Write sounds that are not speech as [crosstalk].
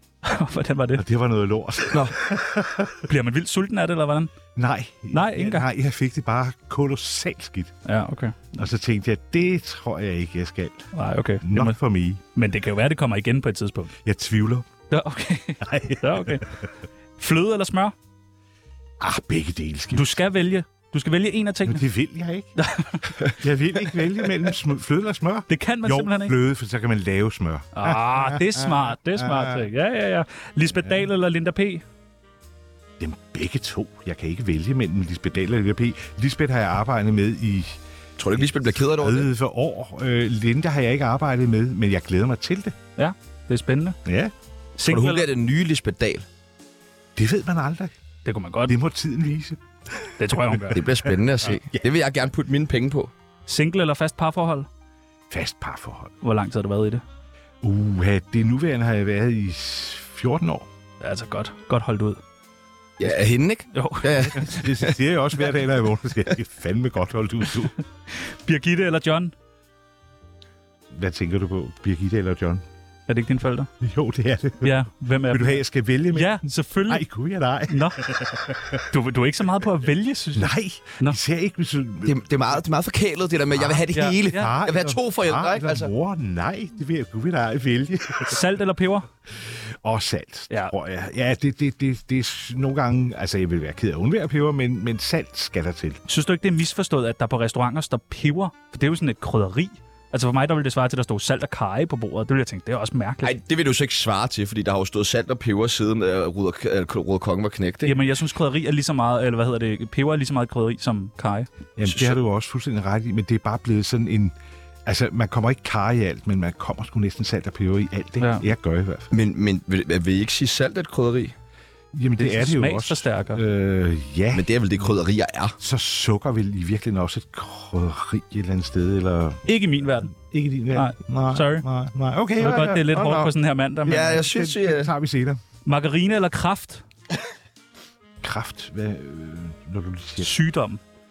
[laughs] hvordan var det? og det var noget lort. Bliver man vildt sulten af det, eller hvordan? nej, Nej, ikke engang. nej, jeg fik det bare kolossalt skidt. Ja, okay. Og så tænkte jeg, det tror jeg ikke, jeg skal. Nej, okay. Det må, Not for me. men det kan jo være, det kommer igen på et tidspunkt. Jeg tvivler. Ja, okay. [laughs] Nej. Ja, okay. Fløde eller smør? Ah, begge dele skal. Du skal vælge. Du skal vælge en af Men tingene. det vil jeg [laughs] ikke. jeg vil ikke vælge mellem sm- fløde og smør. Det kan man jo, simpelthen ikke. fløde, for så kan man lave smør. Ah, det er smart. Det er smart. Ting. Ja, ja, ja. Lisbeth Dahl eller Linda P. Dem begge to. Jeg kan ikke vælge mellem Lisbeth Dahl og Linda P. Lisbeth har jeg arbejdet med i Tror du ikke, Lisbeth bliver ked af det over det? redde for år. Øh, Linda har jeg ikke arbejdet med, men jeg glæder mig til det. Ja, det er spændende. Ja, Tror du, Single, hun eller... bliver den nye Lisbeth Dahl? det ved man aldrig. Det kunne man godt. Det må tiden vise. Det tror jeg, hun gør. Det bliver spændende at se. Det vil jeg gerne putte mine penge på. Single eller fast parforhold? Fast parforhold. Hvor lang tid har du været i det? Uha, det nuværende har jeg været i 14 år. Det er altså godt. Godt holdt ud. Ja, er hende, ikke? [laughs] Jo. Ja, ja. Det siger jeg også hver dag, når jeg vågner. Det er fandme godt holdt ud, du. Birgitte eller John? Hvad tænker du på, Birgitte eller John? Er det ikke dine forældre? Jo, det er det. Ja, hvem er Vil du have, jeg skal vælge med? Ja, selvfølgelig. Nej, kunne jeg nej. Nå. Du, du er ikke så meget på at vælge, synes jeg. Nej, Nå. især ikke, hvis Det, det, er meget, det er meget forkælet, det der med, jeg vil have det Ja, hele. ja. Jeg vil have to forældre, ikke? Altså. Altså. Mor, nej, det vil jeg gud vil jeg vælge. Salt eller peber? Og salt, Ja. ja. tror jeg. Ja, det, det, det, det er s- nogle gange... Altså, jeg vil være ked af at undvære peber, men, men salt skal der til. Synes du ikke, det er misforstået, at der på restauranter står peber? For det er jo sådan et krydderi. Altså for mig, der ville det svare til, at der stod salt og karry på bordet. Det ville jeg tænke, det er også mærkeligt. Nej, det vil du så ikke svare til, fordi der har jo stået salt og peber siden uh, Ruder, uh, Ruder Kongen var knægt, ikke? Jamen, jeg synes, krydderi er lige så meget, eller hvad hedder det, peber er lige så meget krydderi som kaj. Jamen, det har du jo også fuldstændig ret i, men det er bare blevet sådan en... Altså, man kommer ikke kar i alt, men man kommer sgu næsten salt og peber i alt det. Ja. Ja. Jeg gør i hvert fald. Men, men vil, vil I ikke sige salt er et krydderi? Jamen, det, det er det jo også. smagsforstærker. Øh, ja, Men men... det er vel det, krydderier er. så sukker vil i virkeligheden også et krydderi et eller andet sted, eller... Ikke i min verden. Ikke i din verden. Nej, nej, sorry. Nej, nej. Okay, Jeg ved ja, godt, ja. det er lidt Nå, hårdt nå. på sådan her mandag, men Ja, jeg Det, synes, jeg... det tager vi senere. margarine eller kraft? Kraft, hvad, øh, når du lige siger Sygdom.